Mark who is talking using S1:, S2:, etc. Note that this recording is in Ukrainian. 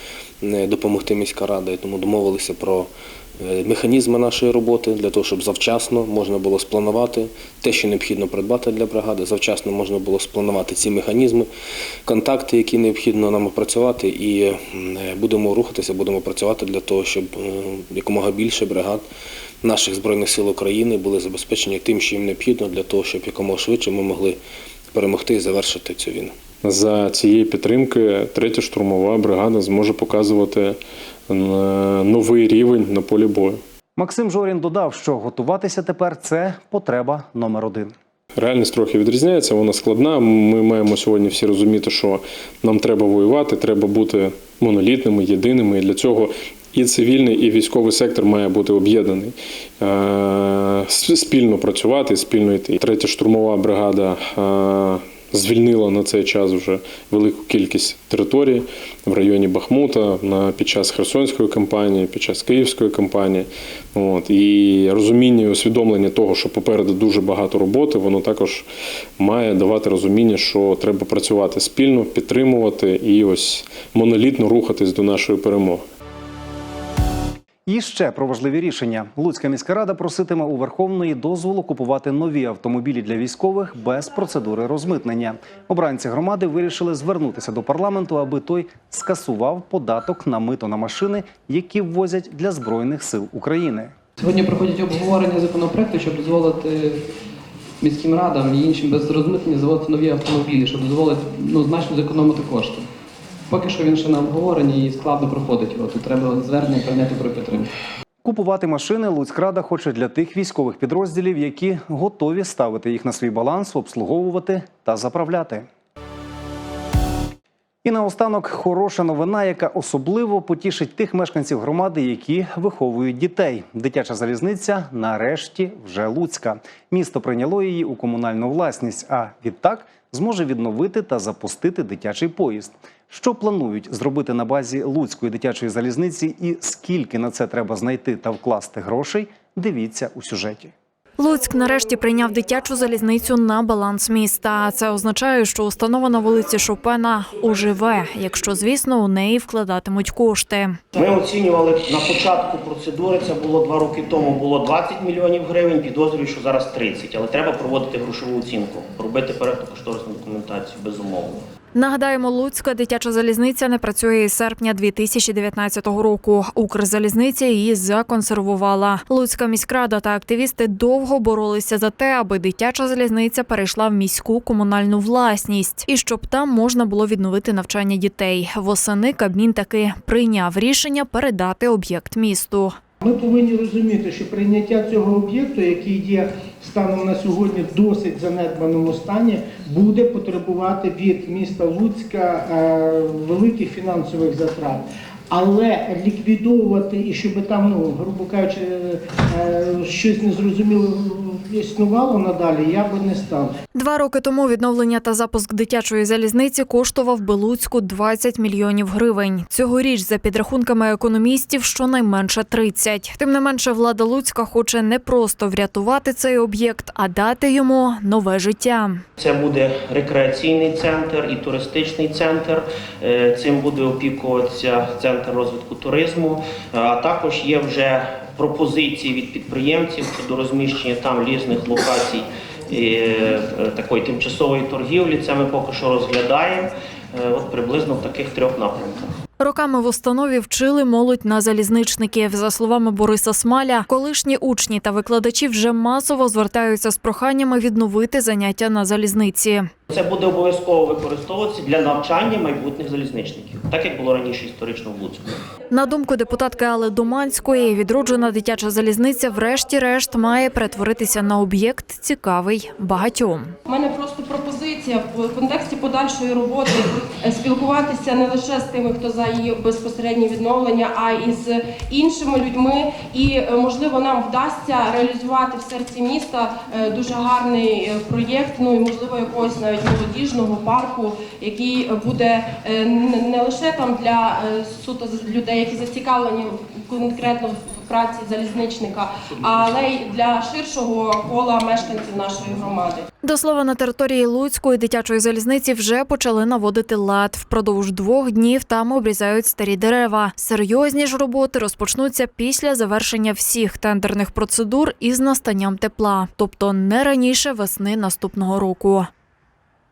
S1: допомогти міська рада. І тому домовилися про е, механізми нашої роботи для того, щоб завчасно можна було спланувати те, що необхідно придбати для бригади. Завчасно можна було спланувати ці механізми, контакти, які необхідно нам опрацювати, і е, будемо рухатися, будемо працювати для того, щоб е, якомога більше бригад наших збройних сил України були забезпечені тим, що їм необхідно для того, щоб якомога швидше ми могли перемогти і завершити цю війну.
S2: За цієї підтримки третя штурмова бригада зможе показувати е, новий рівень на полі бою.
S3: Максим Жорін додав, що готуватися тепер це потреба номер один.
S2: Реальність трохи відрізняється, вона складна. Ми маємо сьогодні всі розуміти, що нам треба воювати, треба бути монолітними, єдиними. І для цього і цивільний, і військовий сектор має бути об'єднаний, Е, спільно працювати, спільно йти. Третя штурмова бригада е, звільнила на цей час вже велику кількість територій в районі Бахмута на під час Херсонської кампанії, під час Київської кампанії. От і розуміння і усвідомлення того, що попереду дуже багато роботи, воно також має давати розуміння, що треба працювати спільно, підтримувати і ось монолітно рухатись до нашої перемоги.
S3: І ще про важливі рішення. Луцька міська рада проситиме у Верховної дозволу купувати нові автомобілі для військових без процедури розмитнення. Обранці громади вирішили звернутися до парламенту, аби той скасував податок на мито на машини, які ввозять для збройних сил України.
S4: Сьогодні проходять обговорення законопроекту, щоб дозволити міським радам і іншим без розмитнення заводити нові автомобілі, щоб дозволити ну, значно зекономити кошти. Поки що він ще на обговоренні і складно проходить його. Тут треба звернення прийняти про підтримку.
S3: Купувати машини Луцькрада хоче для тих військових підрозділів, які готові ставити їх на свій баланс, обслуговувати та заправляти. І наостанок хороша новина, яка особливо потішить тих мешканців громади, які виховують дітей. Дитяча залізниця нарешті вже Луцька. Місто прийняло її у комунальну власність, а відтак зможе відновити та запустити дитячий поїзд. Що планують зробити на базі Луцької дитячої залізниці і скільки на це треба знайти та вкласти грошей, дивіться у сюжеті.
S5: Луцьк нарешті прийняв дитячу залізницю на баланс міста. Це означає, що установа на вулиці Шопена оживе, якщо звісно у неї вкладатимуть кошти.
S6: Ми оцінювали на початку процедури, це було два роки тому, було 20 мільйонів гривень, підозрюю, що зараз 30, але треба проводити грошову оцінку, робити проектно-кошторисну документацію, безумовно.
S5: Нагадаємо, Луцька дитяча залізниця не працює із серпня 2019 року. Укрзалізниця її законсервувала. Луцька міськрада та активісти довго боролися за те, аби дитяча залізниця перейшла в міську комунальну власність і щоб там можна було відновити навчання дітей. Восени Кабмін таки прийняв рішення передати об'єкт місту.
S7: Ми повинні розуміти, що прийняття цього об'єкту, який є станом на сьогодні в досить занедбаному стані, буде потребувати від міста Луцька е, великих фінансових затрат. Але ліквідовувати і щоб там, ну грубо кажучи, е, щось незрозуміле існувало надалі, я би не став.
S5: Два роки тому відновлення та запуск дитячої залізниці коштував би Луцьку 20 мільйонів гривень. Цьогоріч, за підрахунками економістів, щонайменше 30. Тим не менше, влада Луцька хоче не просто врятувати цей об'єкт, а дати йому нове життя.
S6: Це буде рекреаційний центр і туристичний центр. Е, Цим буде опікуватися центр розвитку туризму. Е, А також є вже пропозиції від підприємців щодо розміщення там різних локацій е, е, такої тимчасової торгівлі. Це ми поки що розглядаємо. Е, От приблизно в таких трьох напрямках.
S5: Роками в установі вчили молодь на залізничників. За словами Бориса Смаля, колишні учні та викладачі вже масово звертаються з проханнями відновити заняття на залізниці.
S6: Це буде обов'язково використовуватися для навчання майбутніх залізничників, так як було раніше історично в Луцьку.
S5: На думку депутатки Алли Думанської, відроджена дитяча залізниця, врешті-решт, має перетворитися на об'єкт цікавий багатьом.
S8: У мене просто пропозиція в контексті подальшої роботи спілкуватися не лише з тими, хто за її безпосереднє відновлення, а і з іншими людьми. І е, можливо нам вдасться реалізувати в серці міста е, дуже гарний е, проєкт. Ну і можливо якогось навіть молодіжного парку, який буде не лише там для суто людей, які зацікавлені конкретно в праці залізничника, але й для ширшого кола мешканців нашої громади.
S5: До слова, на території Луцької дитячої залізниці вже почали наводити лад. Впродовж двох днів там обрізають старі дерева. Серйозні ж роботи розпочнуться після завершення всіх тендерних процедур із настанням тепла, тобто не раніше весни наступного року.